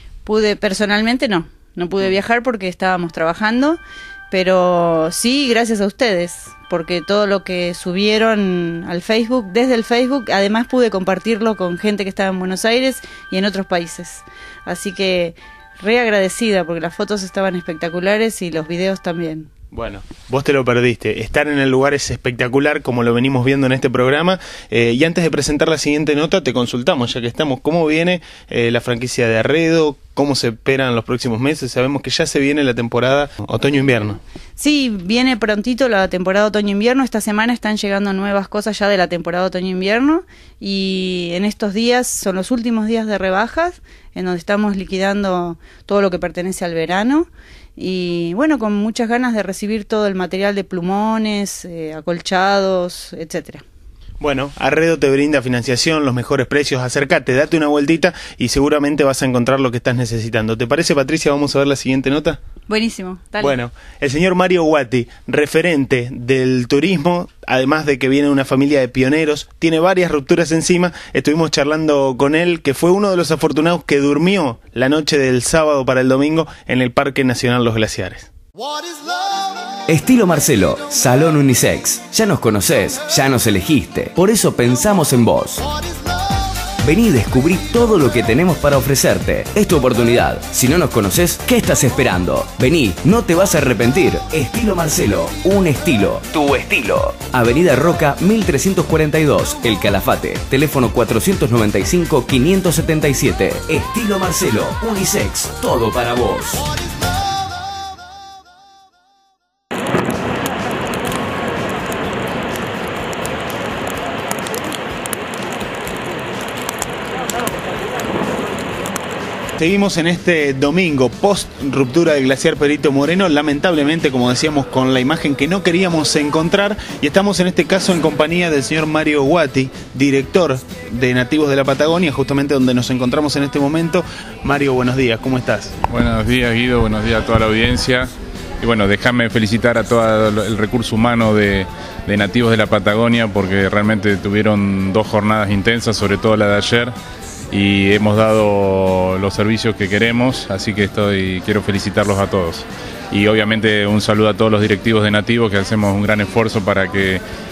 Pude, personalmente no, no pude viajar porque estábamos trabajando pero sí gracias a ustedes, porque todo lo que subieron al Facebook, desde el Facebook, además pude compartirlo con gente que estaba en Buenos Aires y en otros países. Así que re agradecida porque las fotos estaban espectaculares y los videos también. Bueno, vos te lo perdiste. Estar en el lugar es espectacular, como lo venimos viendo en este programa. Eh, y antes de presentar la siguiente nota, te consultamos, ya que estamos, cómo viene eh, la franquicia de Arredo, cómo se esperan los próximos meses. Sabemos que ya se viene la temporada otoño-invierno. Sí, viene prontito la temporada otoño-invierno. Esta semana están llegando nuevas cosas ya de la temporada otoño-invierno. Y en estos días son los últimos días de rebajas, en donde estamos liquidando todo lo que pertenece al verano y bueno, con muchas ganas de recibir todo el material de plumones, eh, acolchados, etcétera. Bueno, Arredo te brinda financiación, los mejores precios, acércate, date una vueltita y seguramente vas a encontrar lo que estás necesitando. ¿Te parece, Patricia? Vamos a ver la siguiente nota. Buenísimo. Dale. Bueno, el señor Mario Guati, referente del turismo, además de que viene de una familia de pioneros, tiene varias rupturas encima. Estuvimos charlando con él, que fue uno de los afortunados que durmió la noche del sábado para el domingo en el Parque Nacional Los Glaciares. Estilo Marcelo, Salón Unisex. Ya nos conoces, ya nos elegiste. Por eso pensamos en vos. Vení y descubrí todo lo que tenemos para ofrecerte. Es tu oportunidad. Si no nos conoces, ¿qué estás esperando? Vení, no te vas a arrepentir. Estilo Marcelo, un estilo, tu estilo. Avenida Roca 1342, El Calafate. Teléfono 495-577. Estilo Marcelo, Unisex, todo para vos. Seguimos en este domingo post ruptura del glaciar Perito Moreno, lamentablemente, como decíamos, con la imagen que no queríamos encontrar, y estamos en este caso en compañía del señor Mario Guati, director de Nativos de la Patagonia, justamente donde nos encontramos en este momento. Mario, buenos días, ¿cómo estás? Buenos días, Guido, buenos días a toda la audiencia. Y bueno, déjame felicitar a todo el recurso humano de, de Nativos de la Patagonia porque realmente tuvieron dos jornadas intensas, sobre todo la de ayer y hemos dado los servicios que queremos, así que estoy, quiero felicitarlos a todos. Y obviamente un saludo a todos los directivos de Nativo que hacemos un gran esfuerzo para que,